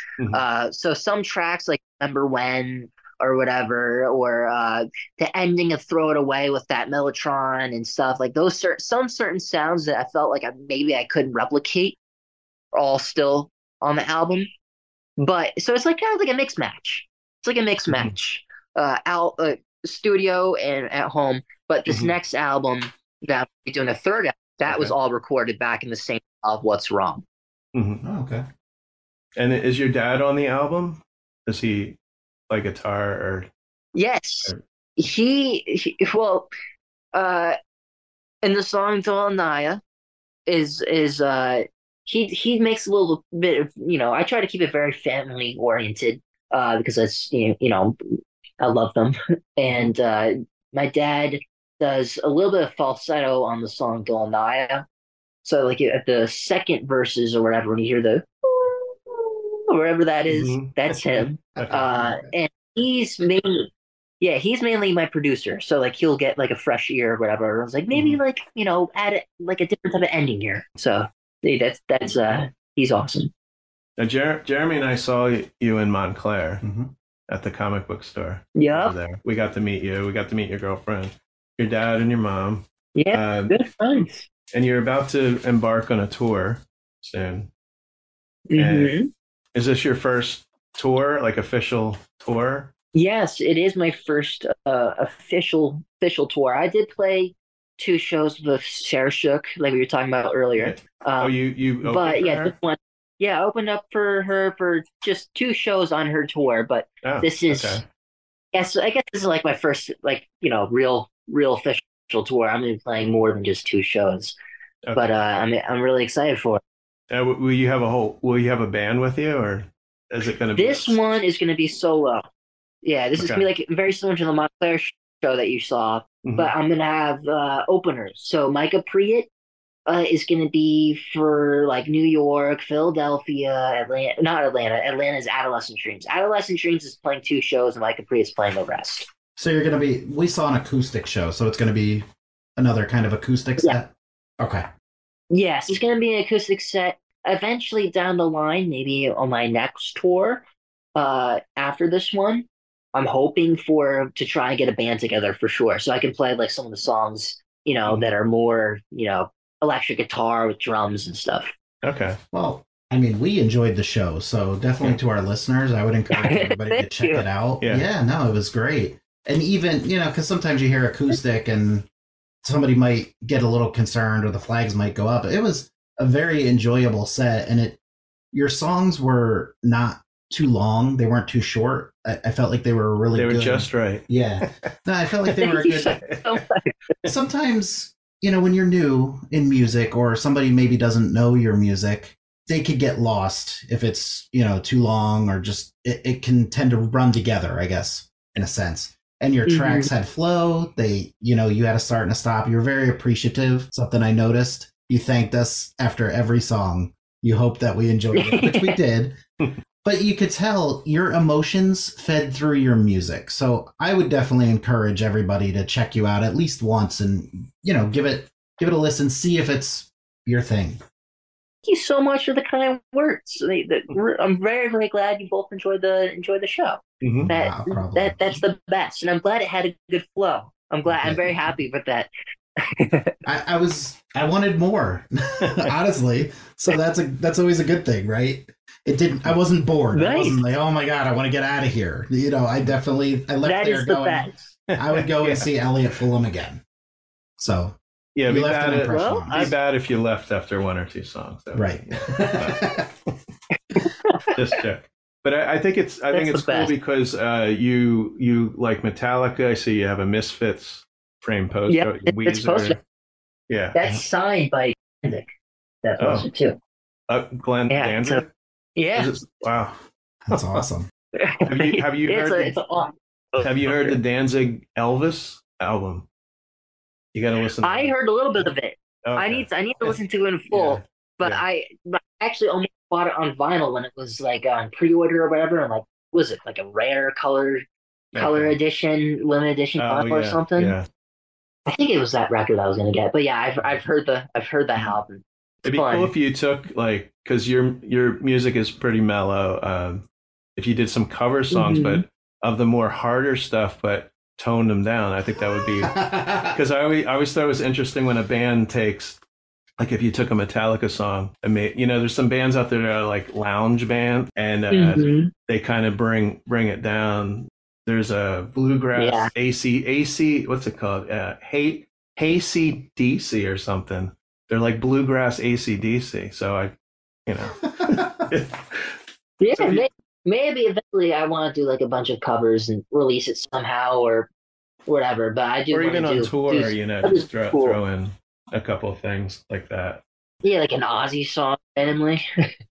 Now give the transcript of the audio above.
Mhm. Uh, so some tracks like Remember When or whatever, or uh, the ending of Throw It Away with that Mellotron and stuff. Like those certain some certain sounds that I felt like I, maybe I couldn't replicate are all still on the album. But so it's like kind of like a mix match. It's like a mix Mhm. match, uh, out uh, studio and at home. But this Mhm. next album that we're doing a third, album, that was all recorded back in the same of What's Wrong. Mhm. Oh, okay. And is your dad on the album? Is he play guitar or? Yes, Sure. he, he well, uh, in the song Naya is is uh he he makes a little bit of you know I try to keep it very family oriented uh because that's you know, you know I love them and uh my dad does a little bit of falsetto on the song Naya so like at the second verses or whatever when you hear the wherever that is, Mhm. that's him Okay. uh, and he's mainly, yeah, he's mainly my producer. So like he'll get like a fresh ear or whatever. I was like maybe Mhm. like you know add it like a different type of ending here. So yeah, that's that's uh he's awesome. Now, Jer- Jeremy and I saw you in Montclair Mhm. at the comic book store. Yeah, there. We got to meet you. We got to meet your girlfriend, your dad, and your mom. Yeah. Um, Good friends. and you're about to embark on a tour soon. hmm Is this your first tour, like official tour? Yes, it is my first uh, official official tour. I did play two shows with Sarah Shook, like we were talking about earlier. oh, Um, you you. opened but for yeah, her? this one, yeah, I opened up for her for just two shows on her tour. But Oh, this is okay. yes i guess this is like my first like you know real real official tour i'm gonna be playing more than just two shows Okay. but uh i'm i'm really excited for it Uh, will you have a whole? Will you have a band with you, or is it going to be this one is gonna be solo yeah this is gonna be like very similar to the montclair show that you saw Mhm. but i'm gonna have uh openers so micah Priet uh, is going to be for like New York, Philadelphia, Atlanta, not Atlanta. Atlanta's Adolescent Dreams. Adolescent Dreams is playing two shows, and Micah Priet is playing the rest. So you're gonna be. We saw an acoustic show, so it's gonna be another kind of acoustic Yeah. set. Okay. Yes, it's going to be an acoustic set. Eventually, down the line, maybe on my next tour, uh, after this one, I'm hoping for to try and get a band together for sure, so I can play like some of the songs, you know, that are more, you know, electric guitar with drums and stuff. okay. Well, I mean, we enjoyed the show, so definitely to our listeners, I would encourage everybody to check you. it out. Yeah. no, it was great. And even, you know, because sometimes you hear acoustic and somebody might get a little concerned or the flags might go up. It was a very enjoyable set, and it your songs were not too long; they weren't too short. I, I felt like they were really They were good. just right. yeah. No, I felt like they were good. so, so much. sometimes you know when you're new in music or somebody maybe doesn't know your music they could get lost if it's you know too long or just it, it can tend to run together i guess in a sense and your Mhm. tracks had flow they you know you had a start and a stop you were very appreciative something i noticed you thanked us after every song you hoped that we enjoyed it which we did but you could tell your emotions fed through your music. So I would definitely encourage everybody to check you out at least once and you know give it give it a listen, see if it's your thing. Thank you so much for the kind words. They- that- I'm very, very glad you both enjoyed the enjoyed the show. Mhm. That Not that that's the best, and I'm glad it had a good flow. I'm glad. I'm very happy with that. I, I was I wanted more, honestly. So that's a that's always a good thing, right? It didn't. I wasn't bored. I wasn't like, oh my god, I want to get out of here. You know, I definitely I left That there is the going. best. I would go Yeah. and see Elliott Fullam again. So Yeah, you be left bad, an if, impression Well, on be bad if you left after one or two songs. That would right. just check. But I, I think it's I think it's cool best. because uh, you you like Metallica. I see you have a Misfits frame poster. Yep, it- it's Weezer. posted. Yeah, That's signed by Danzig. That Oh. poster too. uh, Glenn Yeah, Danzig. so- Yeah. It- wow. That's awesome. Have you have you heard a, the- a, oh, have you heard the Danzig Elvis album? You got to listen. To I it. heard a little bit of it. I need to, I need to listen to it in full. Yeah, But yeah. I, I actually only bought it on vinyl when it was like on pre-order or whatever. And like, was it like a rare color color Okay. edition, limited edition Oh, vinyl or something? Yeah. I think it was that record I was gonna get. But yeah, I've I've heard the I've heard that album. It'd be fun. cool if you took like because your your music is pretty mellow. Um, if you did some cover songs, Mhm. but of the more harder stuff, but toned them down. I think that would be because I always, I always thought it was interesting when a band takes like if you took a Metallica song and made, you know, there's some bands out there that are like lounge band and uh, Mhm. they kind of bring bring it down. There's a bluegrass Yeah. AC AC what's it called? Uh, hey Hayc DC or something. They're like bluegrass ACDC. So I, you know, Yeah, So you- maybe eventually I want to do like a bunch of covers and release it somehow or whatever. But I do or even on do, tour, do- you know, just throw cool. throw in a couple of things like that. yeah, like an Aussie song randomly.